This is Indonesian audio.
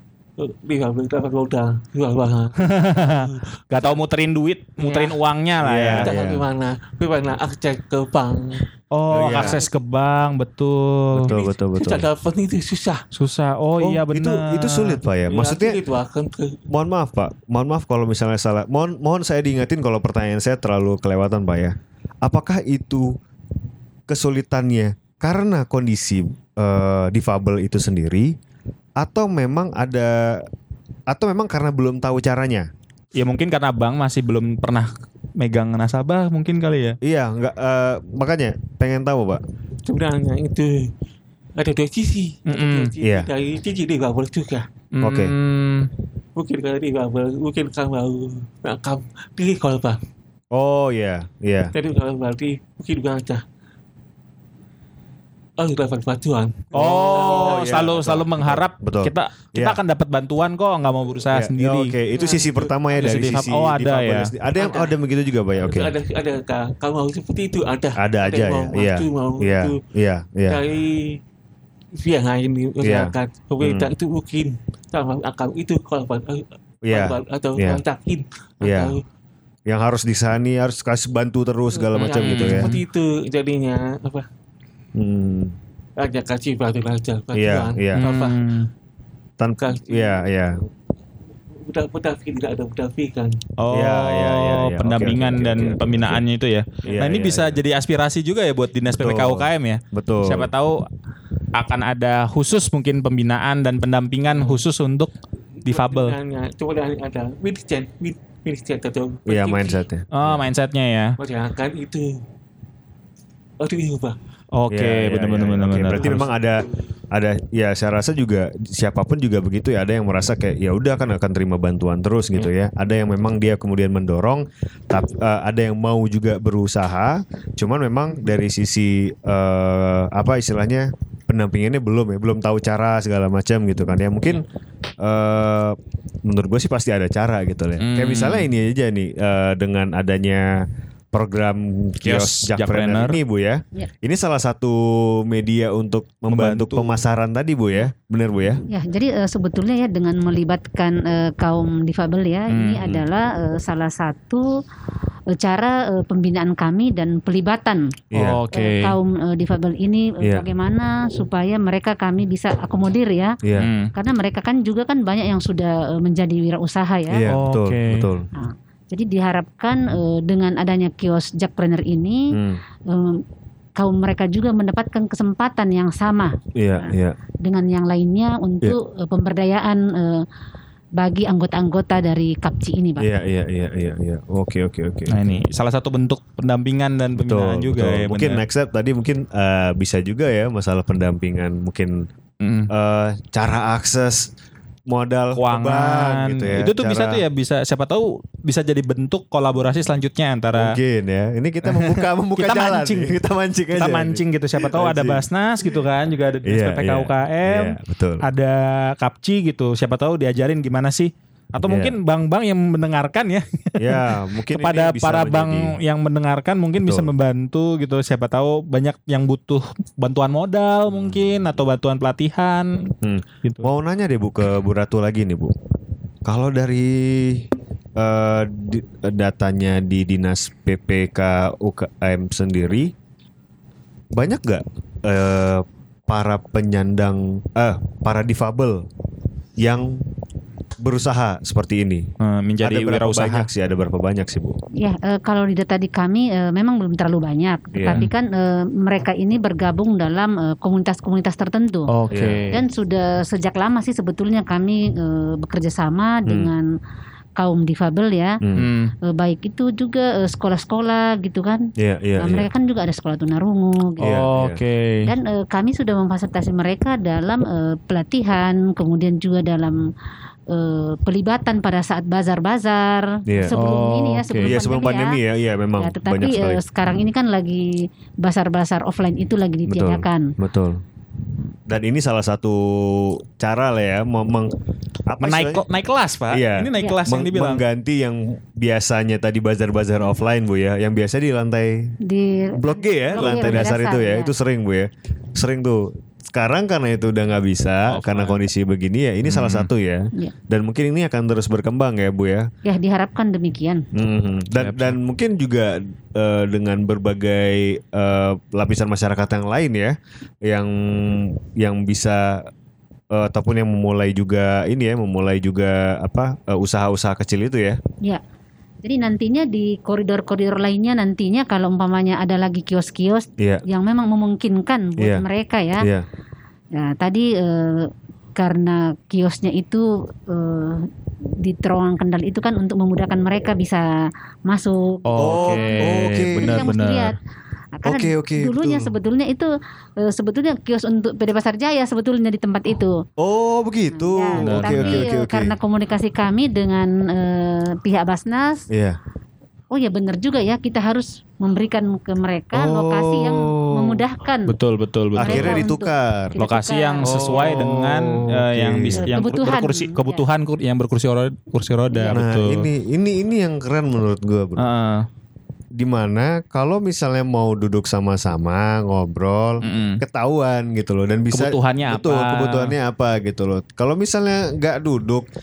Kan difabel dapat modal jual barang Gak tau muterin duit, muterin uangnya lah Iya, ya. kita iya. bagaimana bagaimana akses ke bank Oh, Oh, iya. akses ke bank, betul. Betul, betul, betul. kita dapat itu susah Susah. Oh, iya itu benar. itu sulit pak ya. Maksudnya, itu akan ke mohon maaf pak, mohon maaf kalau misalnya salah. Mohon mohon saya diingetin kalau pertanyaan saya terlalu kelewatan pak ya. Apakah itu kesulitannya karena kondisi eh, difabel itu sendiri, atau memang ada, atau memang karena belum tahu caranya? Ya mungkin karena bank masih belum pernah megang nasabah mungkin kali ya. Iya, nggak eh, makanya pengen tahu pak. sebenarnya itu ada dua sisi dua sisi. Iya. dari sisi difabel juga Oke. Hmm, mungkin kalau difabel mungkin kamu mau nakam pilih korban Oh iya, iya. jadi kalau berarti mungkin bukan aja oh dapat bantuan Oh, iya, selalu betul, selalu mengharap betul. kita kita Iya. akan dapat bantuan kok, nggak mau berusaha Ya, sendiri. Oke, itu sisi pertama ya Ada dari sisi oh, ada difabel ya. Ada yang Ada. ada begitu juga pak ya. Oke. ada ada ka- kamu mau seperti itu ada Ada aja yang ya. mau Iya. maju, mau Iya. itu Iya. Iya. dari pihak lain di masyarakat pemerintah Hmm. itu mungkin sama akal itu korban Iya. korban atau Iya. kontakin Iya. atau Yang harus disani harus kasih bantu terus segala macam yang gitu ya. seperti itu jadinya apa Hmm. aja kasih bantu aja Iya, bantuan iya. apa. Tanpa kasih Iya, iya. udah udah tidak ada udah kan Oh, Iya, iya, iya, iya. pendampingan Oke, oke, dan oke, pembinaannya itu ya. Iya, nah ini iya, bisa iya. jadi aspirasi juga ya buat dinas. PPK UKM ya. Betul. Siapa tahu akan ada khusus mungkin pembinaan dan pendampingan khusus untuk difabel. Cuma ada ada mindset min- mindset atau Iya, mindsetnya. Oh, mindsetnya ya. masyarakat itu harus diubah Oke, Iya, iya, benar-benar iya. Oke, benar-benar. Berarti Harus- memang ada ada ya saya rasa juga siapa pun juga begitu ya ada yang merasa kayak ya udah kan akan terima bantuan terus gitu ya ada yang memang dia kemudian mendorong tapi ada yang mau juga berusaha cuman memang dari sisi eh, apa istilahnya pendampingannya belum ya belum tahu cara segala macam gitu kan ya mungkin eh menurut gue sih pasti ada cara gitu ya kayak Hmm. misalnya ini aja nih eh, dengan adanya program kios Jakpreneur ini Bu ya. Ya. Ini salah satu media untuk membantu, Membantu. pemasaran tadi Bu ya. Benar Bu ya? Ya, jadi eh, sebetulnya ya dengan melibatkan eh, kaum difabel ya, ini Hmm. adalah eh, salah satu cara eh, pembinaan kami dan pelibatan Iya. Oke. eh, kaum eh, difabel ini eh, Iya. bagaimana supaya mereka kami bisa akomodir ya. Iya. Hmm. Karena mereka kan juga kan banyak yang sudah eh, menjadi wirausaha ya. Iya, betul, Oke. betul. Jadi diharapkan eh, dengan adanya kios Jakpreneur ini Hmm. eh, kaum mereka juga mendapatkan kesempatan yang sama Iya, iya. dengan yang lainnya untuk eh, pemberdayaan eh, bagi anggota-anggota dari KAPCI ini, Pak. Iya, iya, iya, iya, iya. Oke, oke, oke. Nah ini salah satu bentuk pendampingan dan pembinaan Betul, juga betul. ya. mungkin benar. next step tadi mungkin eh, bisa juga ya masalah pendampingan mungkin Mm. eh, cara akses modal ke bank keuangan gitu ya. itu tuh bisa Cara- tuh ya bisa siapa tahu bisa jadi bentuk kolaborasi selanjutnya antara Mungkin ya. Ini kita membuka membuka Kita jalan. mancing. Kita mancing aja. kita mancing gitu siapa tahu ada. Basnas gitu kan juga ada Iya, SPPK iya. UKM Iya, betul. ada Kapci gitu siapa tahu diajarin gimana sih atau Iya. mungkin bank-bank yang mendengarkan ya Ya, mungkin kepada ini bisa para menjadi- bank yang mendengarkan mungkin bisa Betul. membantu gitu siapa tahu banyak yang butuh bantuan modal mungkin atau bantuan pelatihan Hmm. gitu Mau nanya deh Bu ke Bu Ratu lagi nih Bu. Kalau dari eh, di- datanya di dinas PPK UKM sendiri banyak gak eh, para penyandang eh para difabel yang berusaha seperti ini? Eh, menjadi ada berapa wirausaha banyak sih? Ada berapa banyak sih Bu? Ya, eh, kalau di data di kami eh, memang belum terlalu banyak, Iya. tapi kan eh, mereka ini bergabung dalam eh, komunitas-komunitas tertentu. oke Iya. Dan sudah sejak lama sih sebetulnya kami eh, bekerja sama dengan kaum difabel ya. Hmm. Hmm. Eh, baik itu juga eh, sekolah-sekolah gitu kan. Iya, iya, Nah, iya. mereka kan juga ada sekolah tunarungu gitu. Iya. Oke. Dan eh, kami sudah memfasilitasi mereka dalam eh, pelatihan, kemudian juga dalam eh, pelibatan pada saat bazar-bazar Iya. sebelum Oh, ini ya sebelum Iya sebelum pandemi ya, iya memang Ya, tetapi banyak sekali. eh, sekarang ini kan lagi bazar-bazar offline itu lagi ditiadakan. Betul. Dan ini salah satu cara lah ya mem- apa Menaik istilahnya? naik kelas pak Iya. ini naik Iya. kelas yang dibilang mengganti yang biasanya tadi bazar-bazar offline bu ya, yang biasa di lantai Di blok G ya, Blok G, lantai lantai dasar dasar, itu ya, ya. itu sering bu ya, sering tuh. Sekarang karena itu udah nggak bisa, Offline. karena kondisi begini ya, ini salah Hmm. satu ya. Iya. Dan mungkin ini akan terus berkembang ya bu ya. ya diharapkan demikian. Mhm. Dan Siap, dan mungkin juga eh, dengan berbagai eh, lapisan masyarakat yang lain ya, yang yang bisa eh, ataupun yang memulai juga ini ya, memulai juga apa usaha-usaha kecil itu ya. Ya. Jadi nantinya di koridor-koridor lainnya nantinya kalau umpamanya ada lagi kios-kios Iya, yang memang memungkinkan buat Iya. mereka ya. iya, Nah, tadi eh, karena kiosnya itu eh, di terowongan Kendal itu kan untuk memudahkan mereka bisa masuk. oke Oh, oke. Jadi kita mesti lihat. Nah, karena Oke, oke, dulunya betul. sebetulnya itu eh, sebetulnya kios untuk PD Pasar Jaya sebetulnya di tempat itu. Oh begitu. Ya, Benar, tapi Oke, oke, oke, eh, oke. karena komunikasi kami dengan eh, pihak Basnas, Iya. oh ya benar juga ya kita harus memberikan ke mereka lokasi yang Oh. memudahkan. betul betul betul Akhirnya ditukar. lokasi yang ditukar. sesuai Oh, dengan eh, yang oke. bisa yang Kebutuhan. berkursi kebutuhan kur- yang berkursi roda kursi roda Nah betul ini ini ini yang keren menurut gua bro. Heeh. Di mana kalau misalnya mau duduk sama-sama ngobrol, Mm-mm. ketahuan gitu loh dan bisa Kebutuhannya betul, apa? kebutuhannya apa gitu loh. Kalau misalnya nggak duduk